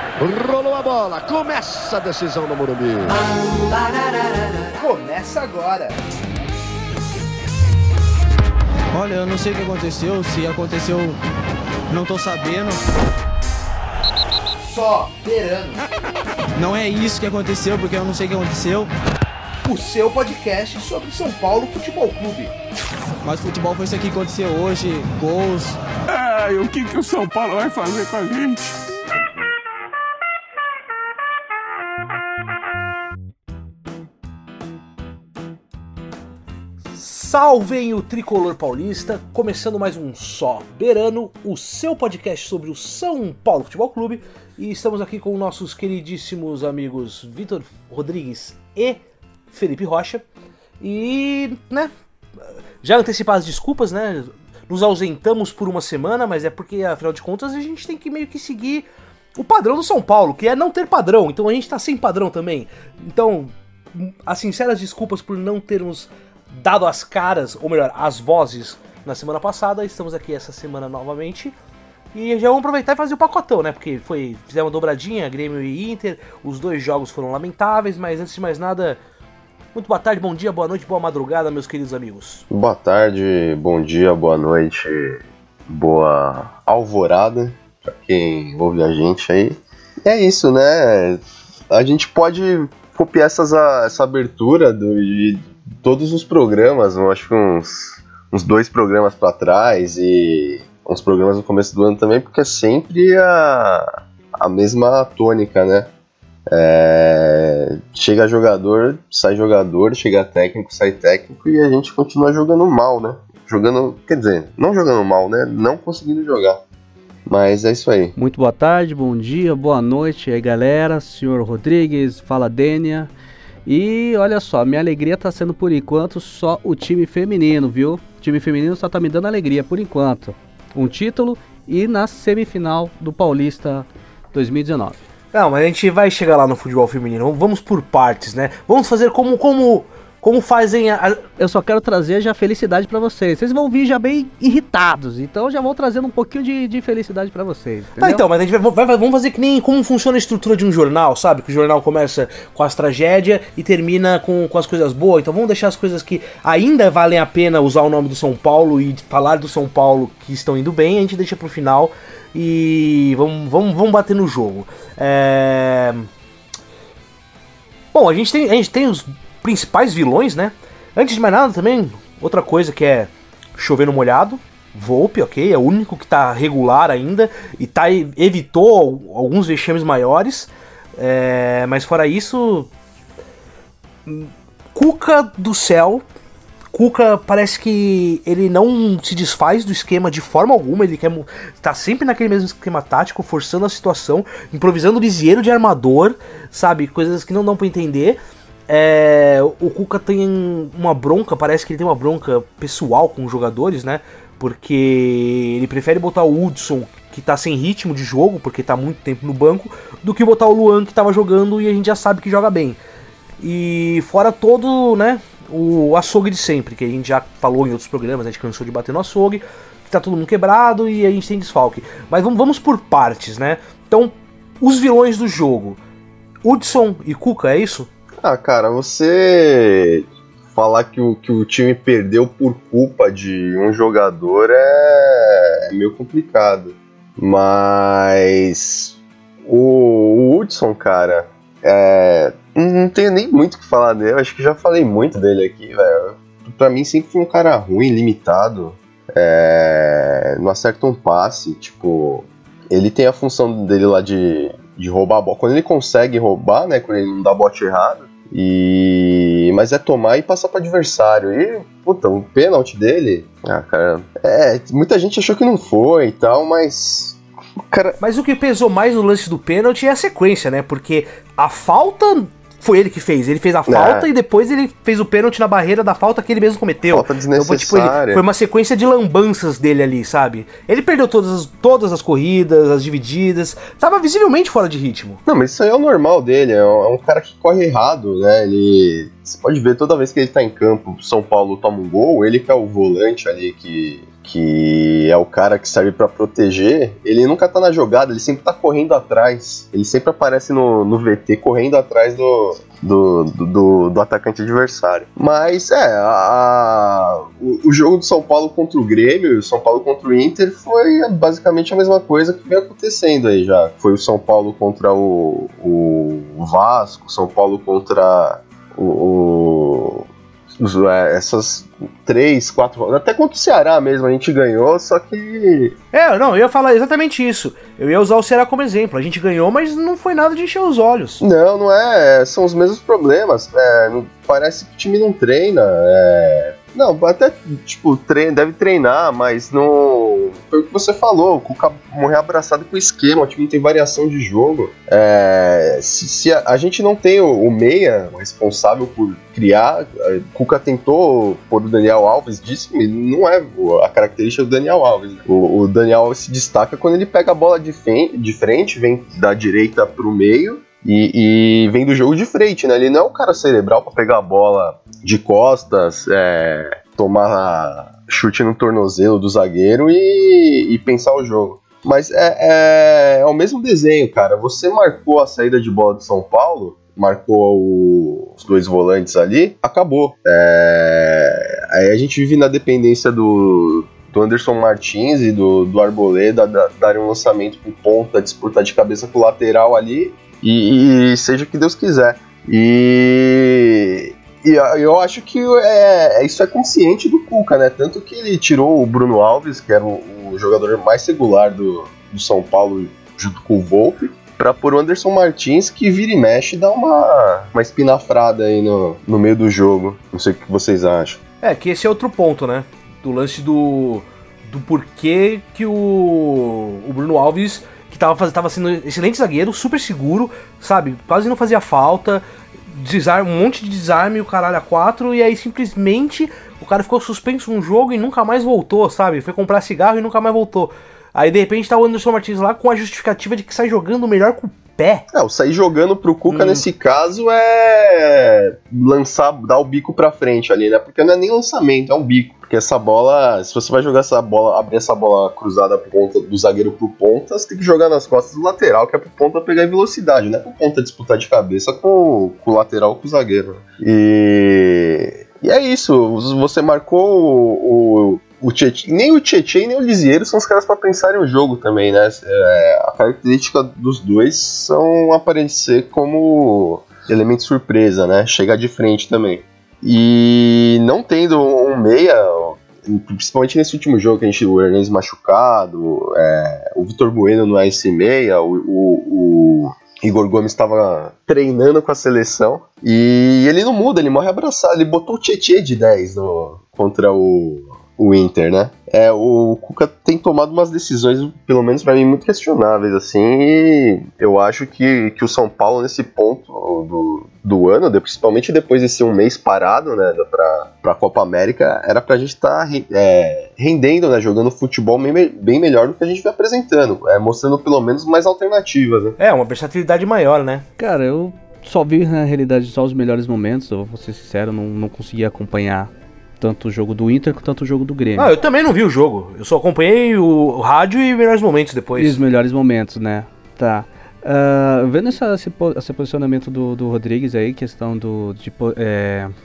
Rolou a bola. Começa a decisão no Morumbi. Começa agora. Olha, eu não sei o que aconteceu. Se aconteceu, não tô sabendo. Só Verano. Não é isso que aconteceu, porque eu não sei o que aconteceu. O seu podcast sobre São Paulo Futebol Clube. Mas futebol foi isso aqui que aconteceu hoje. Gols. Ai, o que, que o São Paulo vai fazer com a gente? Salvem o tricolor paulista, começando mais um Só Berano, o seu podcast sobre o São Paulo Futebol Clube. E estamos aqui com nossos queridíssimos amigos Vitor Rodrigues e Felipe Rocha. E, né, já antecipar as desculpas, né? Nos ausentamos por uma semana, mas é porque, afinal de contas, a gente tem que meio que seguir o padrão do São Paulo, que é não ter padrão. Então a gente tá sem padrão também. Então, as sinceras desculpas por não termos dado as caras, ou melhor, as vozes na semana passada. Estamos aqui essa semana novamente. E já vamos aproveitar e fazer o pacotão, né? Porque foi, fizemos uma dobradinha, Grêmio e Inter. Os dois jogos foram lamentáveis, mas antes de mais nada, muito boa tarde, bom dia, boa noite, boa madrugada, meus queridos amigos. Boa tarde, bom dia, boa noite, boa alvorada pra quem ouve a gente aí. É isso, né? A gente pode copiar essas, essa abertura do, de todos os programas, acho que uns, uns dois programas para trás e uns programas no começo do ano também, porque é sempre a, a mesma tônica, né? É, chega jogador, sai jogador, chega técnico, sai técnico e a gente continua jogando mal, né? Jogando, quer dizer, não jogando mal, né? Não conseguindo jogar. Mas é isso aí. Muito boa tarde, bom dia, boa noite aí galera. Senhor Rodrigues, fala Dênia. E olha só, minha alegria tá sendo por enquanto só o time feminino, viu? O time feminino só tá me dando alegria por enquanto. Um título e na semifinal do Paulista 2019. Não, mas a gente vai chegar lá no futebol feminino. Vamos por partes, né? Vamos fazer como como como fazem a... Eu só quero trazer já felicidade para vocês. Vocês vão vir já bem irritados, então já vou trazendo um pouquinho de, de felicidade para vocês. Ah, então, mas a gente vai, vai, vamos fazer que nem como funciona a estrutura de um jornal, sabe? Que o jornal começa com as tragédias e termina com, com as coisas boas. Então vamos deixar as coisas que ainda valem a pena usar o nome do São Paulo e falar do São Paulo que estão indo bem, a gente deixa pro final e vamos, vamos, vamos bater no jogo. É... Bom, a gente, tem, a gente tem os principais vilões, né? Antes de mais nada também, outra coisa que é chover no molhado. Volpe, ok, é o único que tá regular ainda e tá, evitou alguns vexames maiores. É, mas fora isso, Cuca do céu Cuca parece que ele não se desfaz do esquema de forma alguma, ele quer tá sempre naquele mesmo esquema tático, forçando a situação, improvisando o lisieiro de armador, sabe? Coisas que não dão para entender. É, o Cuca tem uma bronca, parece que ele tem uma bronca pessoal com os jogadores, né? Porque ele prefere botar o Hudson, que tá sem ritmo de jogo, porque tá muito tempo no banco, do que botar o Luan, que tava jogando e a gente já sabe que joga bem. E fora todo, né? o açougue de sempre, que a gente já falou em outros programas, a gente cansou de bater no açougue, que tá todo mundo quebrado e a gente tem desfalque. Mas vamos, vamos por partes, né? Então, os vilões do jogo. Hudson e Cuca, é isso? Ah, cara, você falar que o, que o time perdeu por culpa de um jogador é, é meio complicado. Mas o, o Hudson, cara, é, não tenho nem muito o que falar dele, acho que já falei muito dele aqui, velho. Pra mim sempre foi um cara ruim, limitado, é, não acerta um passe, tipo... Ele tem a função dele lá de, de roubar a bola. Quando ele consegue roubar, né, quando ele não dá bote errado, e... Mas é tomar e passar para adversário. E, puta, o pênalti dele. Ah, cara. É, muita gente achou que não foi e tal, mas. Cara... Mas o que pesou mais no lance do pênalti é a sequência, né? Porque a falta foi ele que fez. Ele fez a falta é. e depois ele fez o pênalti na barreira da falta que ele mesmo cometeu. Falta desnecessária. Então, foi, tipo, ele, foi uma sequência de lambanças dele ali, sabe? Ele perdeu todas as, todas as corridas, as divididas. Tava visivelmente fora de ritmo. Não, mas isso aí é o normal dele. É um, é um cara que corre errado, né? Ele. Você pode ver toda vez que ele tá em campo, São Paulo toma um gol, ele que é o volante ali que que é o cara que serve para proteger, ele nunca tá na jogada, ele sempre tá correndo atrás. Ele sempre aparece no, no VT correndo atrás do, do, do, do, atacante adversário. Mas é, a, o, o, jogo do São Paulo contra o Grêmio o São Paulo contra o Inter foi basicamente a mesma coisa que vem acontecendo aí já. Foi o São Paulo contra o, o Vasco, São Paulo contra o, o essas três, quatro. Até contra o Ceará mesmo a gente ganhou, só que. É, não, eu ia falar exatamente isso. Eu ia usar o Ceará como exemplo. A gente ganhou, mas não foi nada de encher os olhos. Não, não é. São os mesmos problemas. É, parece que o time não treina. É, não, até, tipo, treina, deve treinar, mas não. Foi o que você falou, o Cuca morrer abraçado com o esquema, o time não tem variação de jogo. É, se, se a, a, gente não tem o, o, meia responsável por criar, o Cuca tentou pôr o Daniel Alves, disse que não é a característica do Daniel Alves. Né? O, o, Daniel Alves se destaca quando ele pega a bola de, de frente, vem da direita pro meio e, e, vem do jogo de frente, né? Ele não é um cara cerebral para pegar a bola de costas, é, tomar chute no tornozelo do zagueiro e, e pensar o jogo. Mas é, é, é, o mesmo desenho, cara. Você marcou a saída de bola de São Paulo, marcou o, os dois volantes ali, acabou. É, aí a gente vive na dependência do, do Anderson Martins e do, do Arboleda darem um lançamento com ponta, disputar de cabeça com o lateral ali e, e seja o que Deus quiser. E, e eu acho que é, é, isso é consciente do Cuca, né? Tanto que ele tirou o Bruno Alves, que era o, o jogador mais regular do, do São Paulo, junto com o Volpe, para pôr o Anderson Martins, que vira e mexe e dá uma, uma espinafrada aí no, no meio do jogo. Não sei o que vocês acham. É, que esse é outro ponto, né? Do lance do, do porquê que o, o Bruno Alves que tava, tava sendo excelente zagueiro, super seguro, sabe? Quase não fazia falta, desarme, um monte de desarme, o caralho a quatro, e aí simplesmente o cara ficou suspenso um jogo e nunca mais voltou, sabe? Foi comprar cigarro e nunca mais voltou. Aí de repente tá o Anderson Martins lá com a justificativa de que sai jogando melhor com o pé. Não, sair jogando pro Cuca hum. nesse caso é lançar, dar o bico pra frente ali, né? Porque não é nem lançamento, é um bico. Porque essa bola, se você vai jogar essa bola, abrir essa bola cruzada ponta, do zagueiro pro ponta, você tem que jogar nas costas do lateral, que é pro ponta pegar velocidade, não é pro ponta disputar de cabeça com, com o lateral com o zagueiro. E, e é isso, você marcou o, o, o Tietchan, nem o Tietchan nem o Lisieiro são os caras para pensarem o jogo também, né? É, a característica dos dois são aparecer como elemento surpresa, né? Chegar de frente também. E não tendo um meia, principalmente nesse último jogo que a gente, o Hernandes machucado, é, o Vitor Bueno não é esse meia, o, o, o Igor Gomes estava treinando com a seleção e ele não muda, ele morre abraçado. Ele botou o Tietchan de 10 no, contra o, o Inter, né? É, o Cuca tem tomado umas decisões, pelo menos para mim, muito questionáveis, assim, e eu acho que, que o São Paulo, nesse ponto do, do ano, principalmente depois desse um mês parado, né, pra, pra Copa América, era pra gente estar tá, é, rendendo, né, jogando futebol bem, bem melhor do que a gente vem apresentando, é, mostrando pelo menos mais alternativas, né? É, uma versatilidade maior, né? Cara, eu só vi na realidade só os melhores momentos, eu vou ser sincero, não, não consegui acompanhar tanto o jogo do Inter quanto o jogo do Grêmio. Ah, eu também não vi o jogo. Eu só acompanhei o rádio e melhores momentos depois. E os melhores momentos, né? Tá. Uh, vendo esse, esse, posicionamento do, do Rodrigues aí, questão do, de, é,